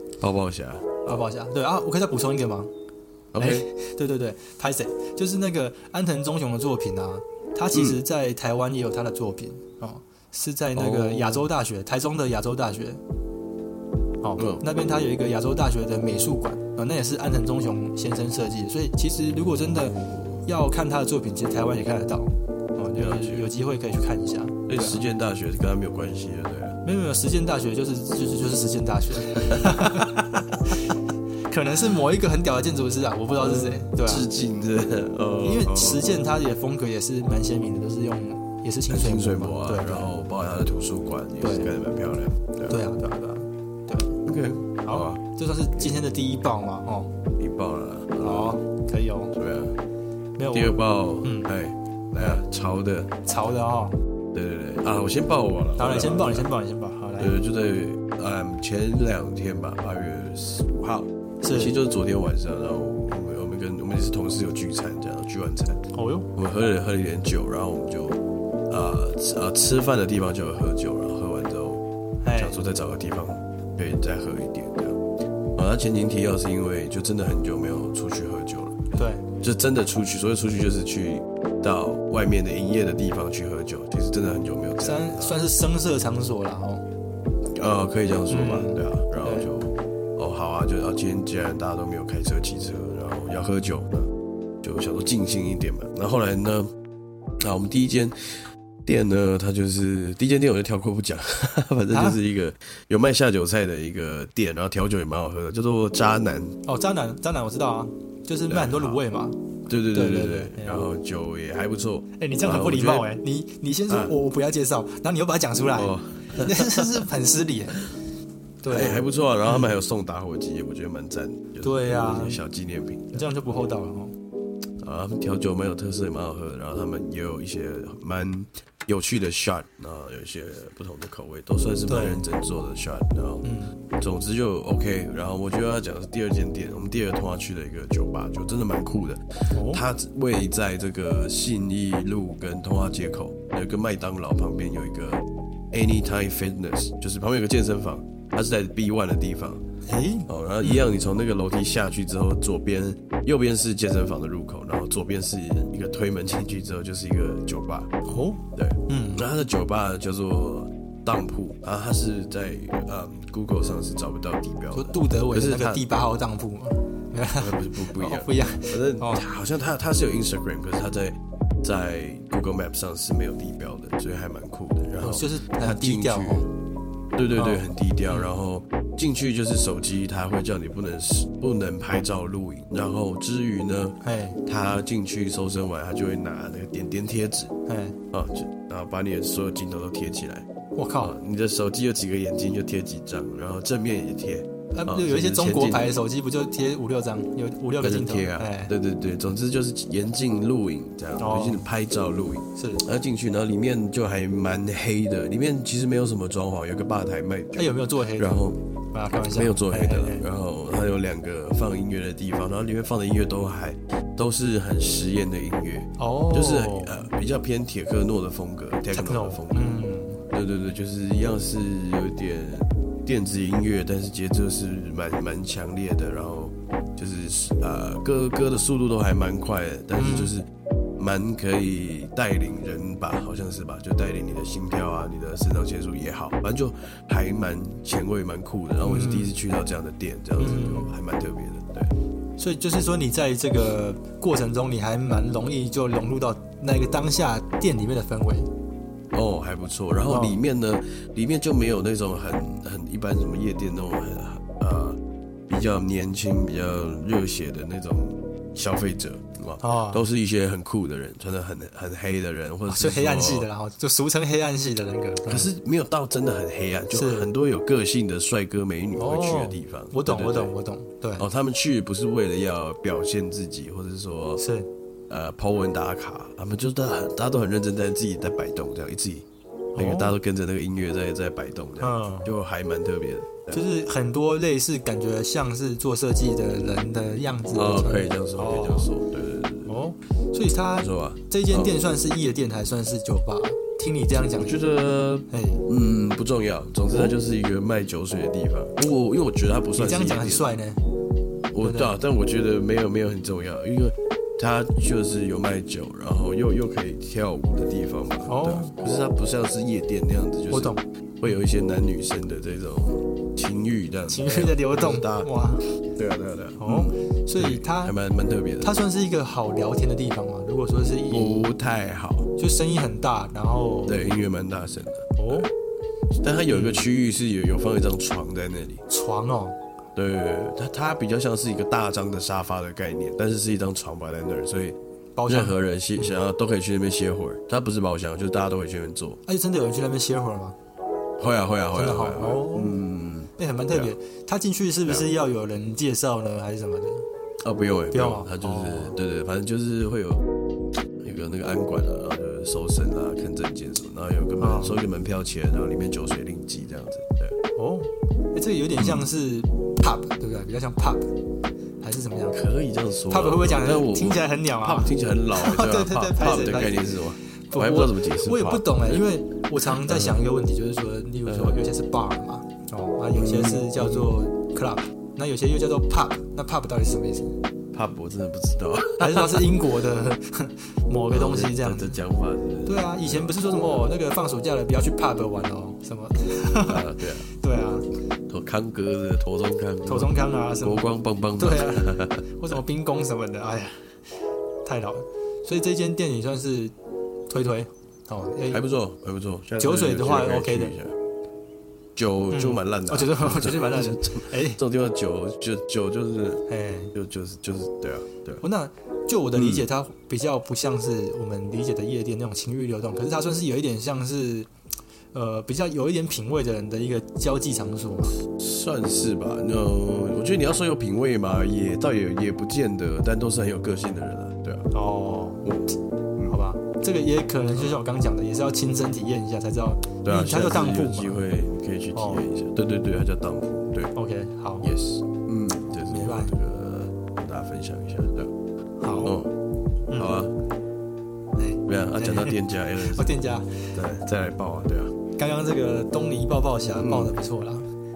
抱抱侠好不好？下对啊，我可以再补充一个吗？哎 OK 对对对，拍谁？就是那个安藤忠雄的作品啊，他其实在台湾也有他的作品、哦，是在那个嗯哦亚洲大学，台中的亚洲大学。哦，嗯那边他有一个亚洲大学的美术馆，啊、那也是安藤忠雄先生设计的，所以其实如果真的要看他的作品，其实台湾也看得到，哦，了有解有机会可以去看一下。所以哎实践大学跟他没有关系的，对啊了。没有没有，实践大学就是就是就是实践 大学，可能是某一个很屌的建筑师啊，我不知道是谁，对啊，致敬的， 呃，因为哦实践它也风格也是蛮鲜明的，都是用也是清水模清水嘛模啊对，然后包含它的图书馆也是对盖得蛮漂亮。对对啊对啊对啊， ，OK，好好啊，，这算是今天的第一报嘛，哦，一爆了啦，好，可以哦，对啊，没有第二爆，嗯哎，来啊，潮的，潮的哦，对对对，啊，我先爆我了，当然好先了报你先报你先报，好来，呃，就在嗯前两天吧，八月十五号，其实是，就是昨天晚上，然后我们我们跟我们也是同事有聚餐，这样聚完餐，哦哟，我们喝了喝了一点酒，然后我们就呃吃呃吃饭的地方就有喝酒，然后喝完之后哎想，说再找个地方可以再喝一点这样。啊，那前情提要是因为就真的很久没有出去喝酒了，对，就真的出去，所以出去就是去到外面的营业的地方去喝酒，其实真的很久没有这样子算算是声色场所了哦，啊，呃，可以这样说吧，嗯对啊，然后就哦好啊，就然后今天既然大家都没有开车、骑车，然后要喝酒，那就想说尽兴一点嘛。那后来呢，啊，我们第一间店呢，它就是第一间店，我就跳过不讲， 反正就是一个有卖下酒菜的一个店，然后调酒也蛮好喝的，叫做渣男。哦，渣男，渣男我知道啊，就是卖很多卤味嘛。对啊对对对对对对对，然后酒也还不错。哎、你这样很不礼貌哎、你你先说啊我我不要介绍，然后你又把它讲出来，哦，那这是很失礼哎、对哎，啊， 还不错啊。然后他们还有送打火机，我觉得蛮赞的。就是对啊一些小纪念品。你这样就不厚道了哦。啊，他们调酒蛮有特色，也蛮好喝的。然后他们也有一些蛮有趣的 shot，然后有一些不同的口味，都算是蛮对嗯认真做的 shot。然后，总之就 OK。然后我觉得要讲的是第二间店，我们第二个通话区的一个酒吧，就真的蛮酷的。哦它位在这个信义路跟通化街口，有一个麦当劳旁边有一个 Anytime Fitness，就是旁边有个健身房，它是在 B one 的地方。哎、哦，然后一样，你从那个楼梯下去之后，左边、右边是健身房的入口，然后左边是一个推门进去之后就是一个酒吧，哦，对，嗯，那它的酒吧叫做当铺，然后它是在呃 Google 上是找不到地标 说的，哦杜德伟可的是那他个第八号当铺嘛，呃不是不不一样 哦，不一样，反正哦好像它它是有 Instagram，可是它在在 Google Map 上是没有地标的，所以还蛮酷的。然后哦就是它很哦低进去调哦，对对对，哦很低调。然后进去就是手机，它会叫你不能不能拍照录影。然后之余呢，哎他进去搜身完，他就会拿那个点点贴纸哎，啊，就然后把你的所有镜头都贴起来我靠啊，，你的手机有几个眼睛就贴几张，然后正面也贴，啊，啊有一些就是中前国进牌的手机不就贴五六张，有五六各个种镜头，贴啊哎，，对对对，总之就是严禁录影这样，哦严禁拍照录影。是，然后进去，然后里面就还蛮黑的，里面其实没有什么装潢，有个吧台卖他酒，哎有没有做黑的？然后啊，开玩笑，没有做黑的哎了哎哎。然后它有两个放音乐的地方，然后里面放的音乐都还都是很实验的音乐，哦，就是呃比较偏铁克诺的风格，techno 的风格。嗯，对对对，就是一样是有点电子音乐，但是节奏是蛮蛮强烈的，然后就是呃歌歌的速度都还蛮快的，但是就是蛮可以带领人吧，好像是吧？就带领你的心跳啊，你的肾上腺素也好，反正就还蛮前卫、蛮酷的。然后我也是第一次去到这样的店，这样子就还蛮特别的。对，所以就是说，你在这个过程中，你还蛮容易就融入到那个当下店里面的氛围。哦，还不错。然后里面呢，里面就没有那种很很一般什么夜店那种很呃比较年轻、比较热血的那种消费者，哇，哦都是一些很酷的人，穿的很很黑的人，或者是哦啊所以黑暗系说的啦，然后就俗称黑暗系的那个。可是没有到真的很黑啊暗，就是很多有个性的帅哥美女嗯会去的地方。哦我懂，对我。对懂，对我懂，对，哦，他们去不是为了要表现自己，或者是说是呃 Po 文打卡，他们就大大家都很认真在自己在摆动，这样一自己那个哦大家都跟着那个音乐在在摆动，这样、嗯就还蛮特别的。对就是很多类似感觉像是做设计的人的样子。哦，可以这样说，哦可以这样说，对对对对，哦，所以他没错啊吧？这间哦店算是夜店还算是酒吧？听你这样讲我，觉得哎，嗯不重要，总之它就是一个卖酒水的地方。我因为我觉得它不你算这是样讲夜很店帅呢。我知道，但我觉得没有没有很重要，因为它就是有卖酒，然后又又可以跳舞的地方吧。哦对啊，可是它不像是夜店那样子，就是我懂，会有一些男女生的这种情欲这样子，情绪的流动大，哇，对啊对啊对啊，哦，所以还它蛮蛮特别的。它算是一个好聊天的地方嘛。如果说是以不太好，就声音很大，然后嗯对，音乐蛮大声的，哦但它有一个区域是有有放一张床在那里，床哦，对对对，它它比较像是一个大张的沙发的概念，但是是一张床摆在那儿，所以包厢任何人想想要都可以去那边歇会儿，它不是包厢，就是大家都可以去那边坐。而且哎真的有人去那边歇会儿吗？会啊会啊会真啊的好会啊！会啊哦，嗯，那还蛮特别。他进去是不是要有人介绍呢，还是什么的？啊不用哎，不用啊他就是哦对对，反正就是会有那个那个安管啊，然后就是搜身啊、看证件什么，然后有个门哦收一个门票钱，然后里面酒水另计这样子。对，哦，哎，这个有点像是 pub，对不对？比较像 pub，还是怎么样可以这样说啊。 ？pub 会不会讲但我听起来很鸟啊 pub？听起来很老，对对吧？pub 对对拍 pub 谁的拍概谁念是什么？不我还不知道怎么解释。我也不 pub 嗯懂哎，因为我常常在想一个问题，就是说，例如说有些是 bar 嘛，哦，啊，有些是叫做 club，那有些又叫做 pub，那 pub 到底是什么意思？ pub 我真的不知道，还是它是英国的 某个东西这样的子。讲法是不是对啊，以前不是说什么哦，那个放暑假了不要去 pub 玩哦，什么？啊，对啊，对啊，头康哥的头中康，头中康啊什国么？光棒棒 对糖， 啊，或什么冰宫什么的，哎呀，太老了。所以这间店也算是推推哦，哎还不错，还不错。下次酒水的话有机会可以 OK 的哦去一下，酒就蛮烂的啊嗯我，觉得 我觉得蛮 烂的。哎这种地方酒就酒就是哎，就就是就是对啊对啊，我那就我的理解，嗯它比较不像是我们理解的夜店那种情欲流动，可是它算是有一点像是。呃，比较有一点品味的人的一个交际场所嘛，算是吧。那我觉得你要说有品味嘛，也倒也也不见得，但都是很有个性的人啊，对啊。哦，好吧，这个也可能就像我刚讲的，也是要亲身体验一下才知道。对啊，因为嗯它叫当下铺次有机嘛。会你可以去体验一下。对啊对对，它叫当铺，对 OK，好， ，yes，嗯，这是明白我这个跟大家分享一下，对啊，好，哦，嗯好啊，哎怎么样？啊，讲到店 家，哎哦，店家，再再来报啊，对啊，刚刚这个东尼抱抱侠抱的不错啦，